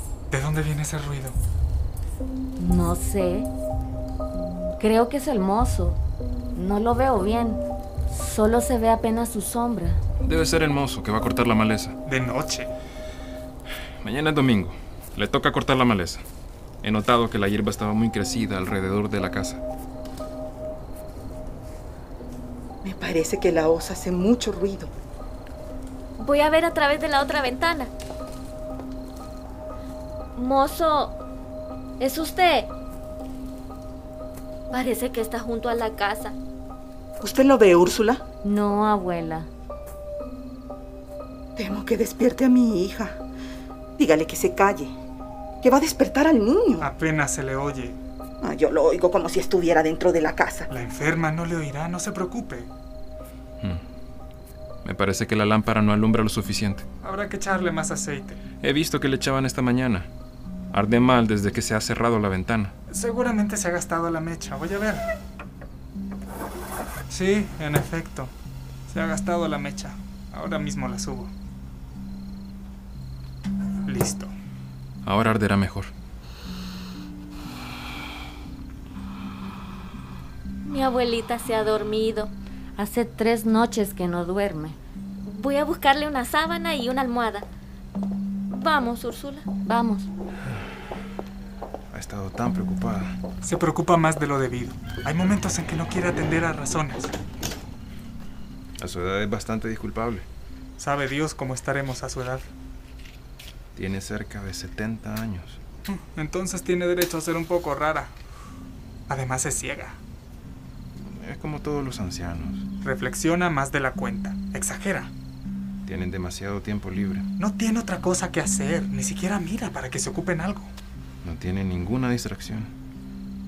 ¿De dónde viene ese ruido? No sé. Creo que es el mozo. No lo veo bien. Solo se ve apenas su sombra. Debe ser el mozo que va a cortar la maleza. De noche. Mañana es domingo. Le toca cortar la maleza. He notado que la hierba estaba muy crecida alrededor de la casa. Me parece que la osa hace mucho ruido. Voy a ver a través de la otra ventana. Mozo, ¿es usted? Parece que está junto a la casa. ¿Usted lo ve, Úrsula? No, abuela. Temo que despierte a mi hija. Ah. Dígale que se calle. Que va a despertar al niño. Apenas se le oye. Ah, yo lo oigo como si estuviera dentro de la casa. La enferma no le oirá, no se preocupe. Me parece que la lámpara no alumbra lo suficiente. Habrá que echarle más aceite. He visto que le echaban esta mañana. Arde mal desde que se ha cerrado la ventana. Seguramente se ha gastado la mecha, voy a ver. Sí, en efecto. Se ha gastado la mecha. Ahora mismo la subo. Listo. Ahora arderá mejor. Mi abuelita se ha dormido. Hace tres noches que no duerme. Voy a buscarle una sábana y una almohada. Vamos, Úrsula. Vamos. Ha estado tan preocupada. Se preocupa más de lo debido. Hay momentos en que no quiere atender a razones. A su edad es bastante disculpable. Sabe Dios cómo estaremos a su edad. Tiene cerca de 70 años. Entonces tiene derecho a ser un poco rara. Además es ciega. Es como todos los ancianos. Reflexiona más de la cuenta. Exagera. Tienen demasiado tiempo libre. No tiene otra cosa que hacer. Ni siquiera mira para que se ocupe en algo. No tienen ninguna distracción.